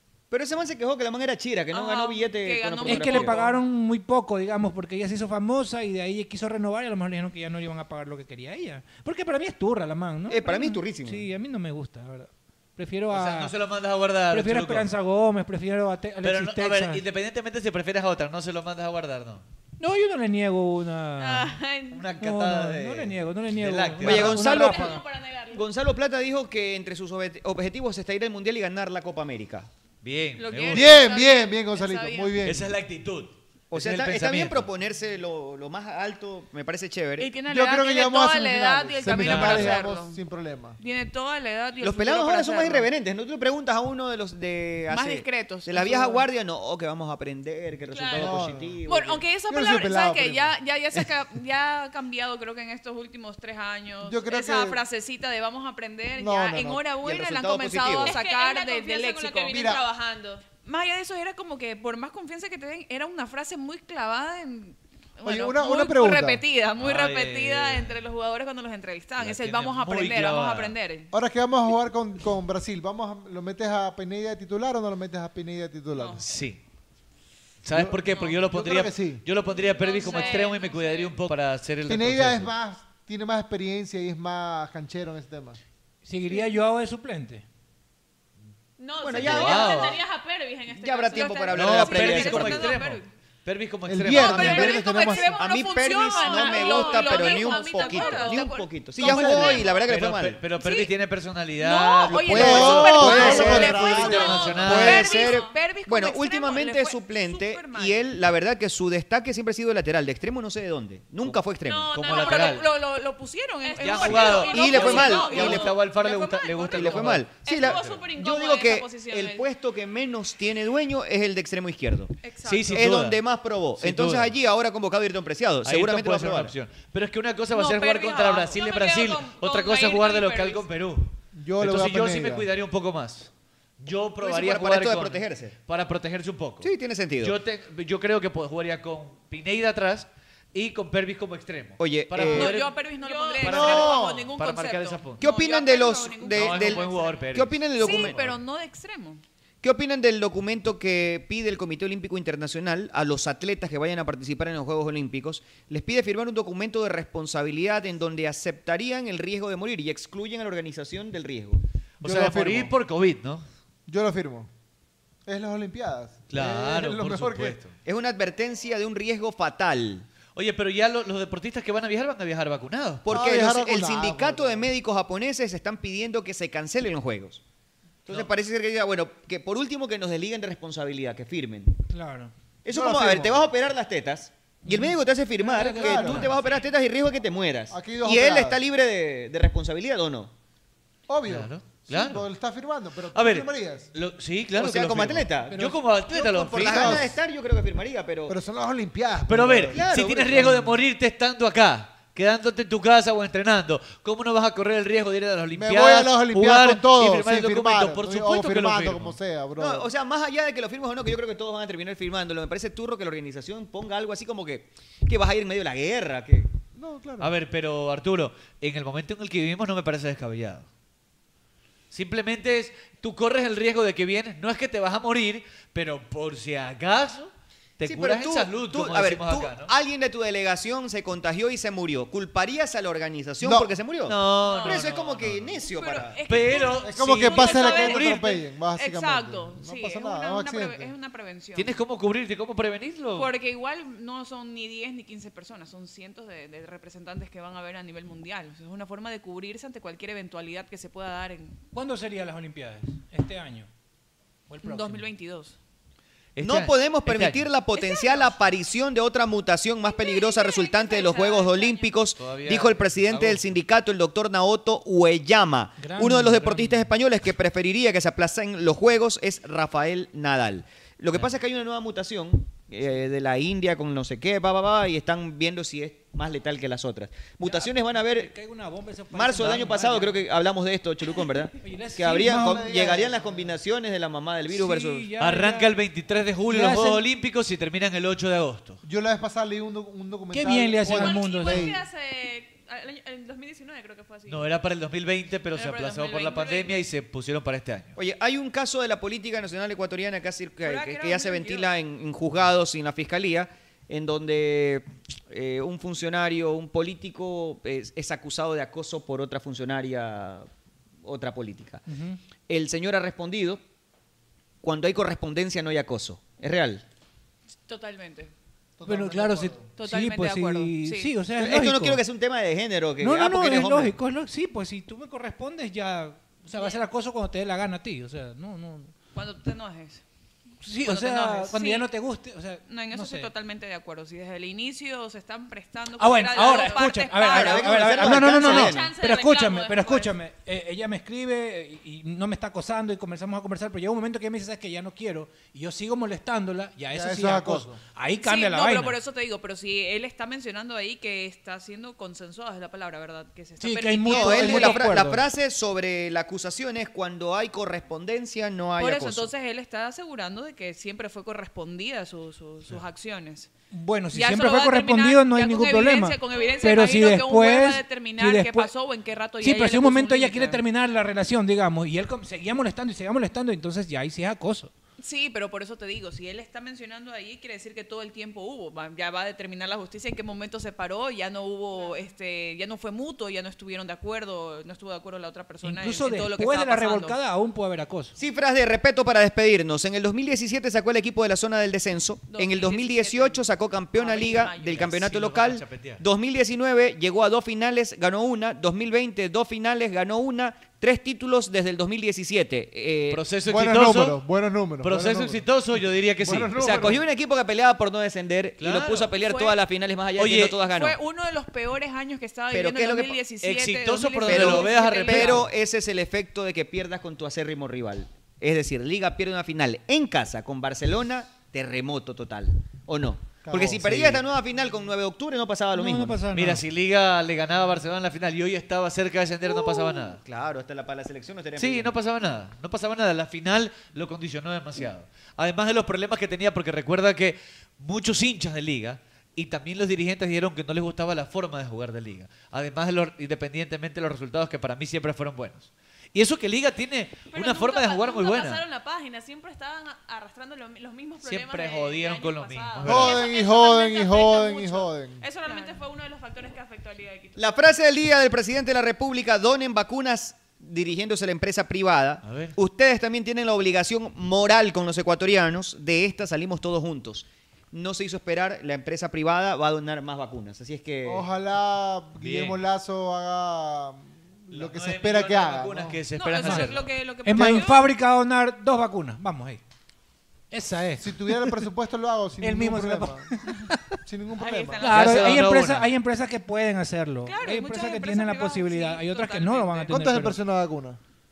Pero ese man se quejó que la man era chira, que no Ajá, ganó billete. que con la ganó Es que le pornografía. pagaron muy poco, digamos, porque ella se hizo famosa y de ahí quiso renovar y a lo mejor le dijeron que ya no le iban a pagar lo que quería ella. Porque para mí es turra la man, ¿no? Eh, para mí es turrísimo. Sí, a mí no me gusta, la verdad. Prefiero a... O sea, no se lo mandas a guardar. prefiero a Choluco. Esperanza Gómez, prefiero a Te- Pero Alexis no, a Texas. ver, independientemente si prefieres a otra, no se lo mandas a guardar, ¿no? No, yo no le niego Ah, una... Una No, catada no, de. no le niego, no le de niego. lácteos. Oye, Una Gonzalo, ráfaga. Gonzalo Plata dijo que entre sus objet- objetivos está ir al Mundial y ganar la Copa América. Bien. Lo me quiero. gusta. Bien, bien, bien, Gonzalito. Muy bien. Esa es la actitud. O Ese sea, es el está, está bien pensamiento. proponerse lo, lo más alto, me parece chévere. Y tiene la edad, tiene toda la edad y el camino para Semifinales hacerlo. llegamos sin problema. Tiene toda la edad y el Los futuro pelados para ahora son más hacerlo. irreverentes. No tú le preguntas a uno de los de Más hace- discretos, De la por vieja favor. guardia, no, oh, que vamos a aprender, que resultado Claro. positivo. Bueno, que- aunque esa Yo no soy palabra, pelado, ¿sabes qué? primo. Ya, ya, ya, se ha, ca- ya ha cambiado, creo que en estos últimos tres años. Yo creo esa que- frasecita de vamos a aprender, No, ya no, no. en Y hora el buena la han resultado comenzado positivo. Es a que sacar es la de- del confianza con la léxico. que vienen Mira. trabajando. Más allá de eso, era como que por más confianza que te den, era una frase muy clavada en. bueno, una- muy una pregunta. repetida, muy Ay, repetida ay, ay. entre los jugadores cuando los entrevistaban. La Es el tiene vamos a muy aprender, vamos a clavada. aprender. Ahora que vamos a jugar con, con Brasil, ¿vamos a- ¿lo metes a Pineda de titular o no lo metes a Pineda de titular? Sí. ¿Sabes por qué? Porque yo lo pondría, yo creo que lo pondría a Pervis como sé, extremo y me cuidaría un poco para hacer el Pineda es retroceso. más, tiene más experiencia y es más canchero en ese tema. ¿Seguiría Joao de suplente? No, bueno, Bueno, ya- ya, Wow. sentarías a Pervis en este Ya habrá caso. tiempo para No, hablar de la Pervis previa. como ese partido. extremo. Pervis como El extremo. viernes, No, pero el Pervis Pervis como tenemos- extremo A mí Pervis no me gusta, pero ni un poquito. Ni un poquito. Sí, ya jugó y la verdad que le fue Pero- mal. pero- Pero Pervis tiene personalidad. No, oye, puede- le fue súper mal, puede le ser fue director súper mal. internacional. Puede Pervis- ser. Pervis como Bueno, extremo últimamente es suplente y él, la verdad que su destaque siempre ha sido lateral, de extremo no sé de dónde. Nunca fue extremo. No, no, pero lo, lo- lo pusieron en, en Ya un ha partido jugado. Y le fue mal. Y a Gustavo Alfaro le gusta, le gusta Y le fue mal. Sí, la- yo digo que posición, el él. puesto que menos tiene dueño es el de extremo izquierdo. Sí, sin es duda. donde más probó. Sin Entonces duda. allí ahora convocado a Ayrton Preciado. Ayrton Seguramente va puede a ser una probar. opción. Pero es que una cosa va a No, ser jugar Pervis contra abajo. Brasil No de me quedo Brasil, con- con otra cosa es Ayrton jugar de y local Pervis. con Perú. Yo le voy Entonces a yo sí me Pineda. cuidaría un poco más. Yo probaría para- para jugar esto de con- protegerse. Para protegerse un poco. Sí, tiene sentido. Yo, te- yo creo que pod- jugaría con Pineida atrás y con Pervis como extremo. Oye, para eh, poder- No, yo a Pervis no lo pondré para- no, bajo ningún para concepto. marcar esa punta. ¿Qué opinan de los de- No, es un del- buen jugador, Pervis. ¿Qué opinan del Sí, documento? pero no de extremo. ¿Qué opinan del documento que pide el Comité Olímpico Internacional a los atletas que vayan a participar en los Juegos Olímpicos? Les pide firmar un documento de responsabilidad en donde aceptarían el riesgo de morir y excluyen a la organización del riesgo. O sea, de morir por COVID, ¿no? Eh, Yo lo firmo. Es las Olimpiadas. Claro, Es lo por mejor que- supuesto. Es una advertencia de un riesgo fatal. Oye, pero ya lo- los deportistas que van a viajar van a viajar vacunados. Porque los- el sindicato de médicos japoneses están pidiendo que se cancelen los Juegos. Entonces parece ser que diga, bueno, que por último que nos desliguen de responsabilidad, que firmen. Claro. Eso No como, la a ver, firmo. te vas a operar las tetas y el médico te hace firmar Claro, que claro. tú te vas a operar las tetas y riesgo de que te mueras. Aquí Y dos él operadas. está libre de, de responsabilidad o no. Obvio. Claro, Sí, pues, claro. lo está firmando, pero A ¿tú ver, firmarías? lo- sí, O claro. sea, que lo como firmo. atleta. Yo como atleta lo Por las firmo. ganas de estar yo creo que firmaría, pero... Pero son las Olimpiadas. pues, Pero a ver, Claro, si tienes bro. riesgo de morirte estando acá, quedándote en tu casa o entrenando, ¿cómo no vas a correr el riesgo de ir a las Me Olimpiadas? voy a las Olimpiadas jugar con todo. y firmar el sin documento? firmar, Por o supuesto que lo firmando, firmo. como sea, bro. No, o sea, más allá de que lo firmes o no, que yo creo que todos van a terminar firmándolo, me parece turro que la organización ponga algo así como que, que vas a ir en medio de la guerra, que... No, claro. A ver, pero Arturo, en el momento en el que vivimos no me parece descabellado. Simplemente es, tú corres el riesgo de que vienes, no es que te vas a morir, pero por si acaso te Sí, curas pero en salud, tú- como a ver, decimos tú- acá, ¿no? alguien de tu delegación se contagió y se murió. ¿Culparías a la organización No. porque se murió? No, Por no, eso es como que necio para... Pero es como si que tú pasa no la que sabes te morirte, atropellen, básicamente. Exacto. No sí, pasa es nada, una- un una preve- accidente. es una prevención. Tienes cómo cubrirte, cómo prevenirlo. Porque igual no son ni 10 ni 15 personas, son cientos de, de representantes que van a ver a nivel mundial. O sea, es una forma de cubrirse ante cualquier eventualidad que se pueda dar en ¿Cuándo serían las Olimpiadas? ¿Este año? ¿O el próximo? 2022. Este no podemos permitir la potencial aparición de otra mutación más peligrosa resultante de los Juegos Olímpicos, dijo el presidente del sindicato, el doctor Naoto Ueyama. Gran, Uno de los gran. deportistas españoles que preferiría que se aplacen los Juegos es Rafael Nadal. Lo que pasa es que hay una nueva mutación eh, de la India con no sé qué, va, va, va, y están viendo si es más letal que las otras. Mutaciones van a haber... Caiga una bomba, eso parece Marzo del una año bomba. pasado creo que hablamos de esto, Cholucón, ¿verdad? Oye, les- Que habría, sí, más o com- menos. llegarían las combinaciones de la mamá del virus Sí, versus... ya, Arranca el 23 de julio Le los Juegos hacen- Olímpicos y terminan el 8 de agosto. Yo la vez pasada leí un, doc- un documental. bien le hacen Bueno, al mundo, sí. Igual que hace... al año- En 2019 creo que fue así. No, era para el 2020, pero Era se para el aplazó por la 2020. pandemia y se pusieron para este año. Oye, hay un caso de la política nacional ecuatoriana que, ha cir- que- ¿Verdad que- que que era ya se 2022? ventila en, en juzgados y en la fiscalía, en donde eh, un funcionario, un político es, es acusado de acoso por otra funcionaria, otra política. Ujú. El señor ha respondido, cuando hay correspondencia no hay acoso. Es real. Totalmente. Bueno, claro, sí. Totalmente sí, pues, de acuerdo. Sí, Sí. sí, o sea, es Esto no lógico. quiero que sea un tema de género. Que, No, ah, no, no, porque es eres hombre. lógico, es lógico. Sí, pues si tú me correspondes ya, o sea, va a ser acoso cuando te dé la gana a ti, o sea, no, no. Cuando tú te enojes. Pues Sí, o Cuando te sea, enojes, cuando sí. ya no te guste, o sea, No, en eso no estoy sé. totalmente de acuerdo. Si desde el inicio se están prestando. Ah, bueno, cualquiera de ahora las dos escucha, partes a ver, a ver, para- a ver, a ver, Hay que no, no, no, no, conocer no, los alcances pero del escúchame, reclamo pero después. escúchame, Eh, ella me escribe y, y no me está acosando y comenzamos a conversar, pero llega un momento que ella me dice, sabes que ya no quiero, y yo sigo molestándola, ya, eso, sí es acoso. Ahí cambia Sí, la no, vaina. pero por eso te digo, pero si él está mencionando ahí que está siendo consensuado, es la palabra, ¿verdad? Que se está Sí, que hay mucho- permitiendo. No, hay él- mucho la, fra- la acuerdo. frase sobre la acusación es cuando hay correspondencia no hay Por eso, acoso. entonces pues. él está asegurando de que siempre fue correspondida su- su- sus acciones. Bueno, si Ya siempre eso lo fue va a determinar correspondido no hay ya con ningún evidencia, problema. con evidencia, pero si imagino que un juez va a después, determinar si qué después- pasó o en qué rato ya Sí, ella pero si le en un puso un momento ella límite. quiere terminar la relación, digamos, y él com- seguía molestando y seguía molestando, entonces ya ahí sí es acoso. Sí, pero por eso te digo, si él está mencionando ahí, quiere decir que todo el tiempo hubo. Va- Ya va a determinar la justicia en qué momento se paró, ya no hubo, este, ya no fue mutuo, ya no estuvieron de acuerdo, no estuvo de acuerdo la otra persona en- Incluso en, todo lo que después de la estaba pasando. revolcada aún puede haber acoso. Cifras de respeto para despedirnos. En el 2017 sacó el equipo de la zona del descenso. En el 2018 sacó campeona liga del campeonato local. 2019 llegó a dos finales, ganó una. 2020 dos finales, ganó una. Tres títulos desde el 2017. Eh, Proceso Buenos exitoso. números, buenos números. Proceso buenos números. exitoso, yo diría que sí. Buenos O sea, cogió un equipo que peleaba por no descender y lo Claro. puso a pelear Fue- todas las finales más allá de Oye, que no todas ganó. Fue uno de los peores años que estaba Pero viviendo ¿qué es en lo que pa- 2017. Exitoso por 2020, donde lo veas 2017. arrepentir. Pero ese es el efecto de que pierdas con tu acérrimo rival. Es decir, Liga pierde una final en casa con Barcelona, terremoto total. ¿O no? Porque si perdías esta nueva final con 9 de octubre no pasaba lo mismo. Mira, si Liga le ganaba a Barcelona en la final y hoy estaba cerca de ascender, no pasaba nada. Claro, hasta la, para la selección no estaría Sí, no pasaba nada. No pasaba nada. La final lo condicionó demasiado. Además de los problemas que tenía, porque recuerda que muchos hinchas de liga y también los dirigentes dijeron que no les gustaba la forma de jugar de liga. Además de los, independientemente de los resultados que para mí siempre fueron buenos. Y eso que liga tiene Pero una nunca forma de pa- jugar muy nunca buena. pasaron la página, siempre estaban a- arrastrando lo- los mismos problemas. Siempre de- de jodieron años con lo pasados. mismo, Joden y joden y joden y joden. Eso realmente fue uno de los factores que afectó a Liga de Quito. La frase del día del presidente de la República, donen vacunas dirigiéndose a la empresa privada. Ustedes también tienen la obligación moral con los ecuatorianos, de esta salimos todos juntos. No se hizo esperar, la empresa privada va a donar más vacunas. Así es que... Ojalá Bien. Guillermo Lazo haga lo que se nueve espera que millones de haga. vacunas ¿no? que se No, esperan eso es hacer. lo que- lo que Es más, Yo- en fábrica a donar dos vacunas. Vamos ahí. Esa es. Si tuviera el presupuesto lo hago sin Él ningún mismo se la problema. sin ningún problema. Ya Claro, se hay donó empresas, una. hay empresas que pueden hacerlo. hay empresas que tienen la posibilidad. hay otras que no lo van a tener. ¿Cuántas pero- empresas no vacuna?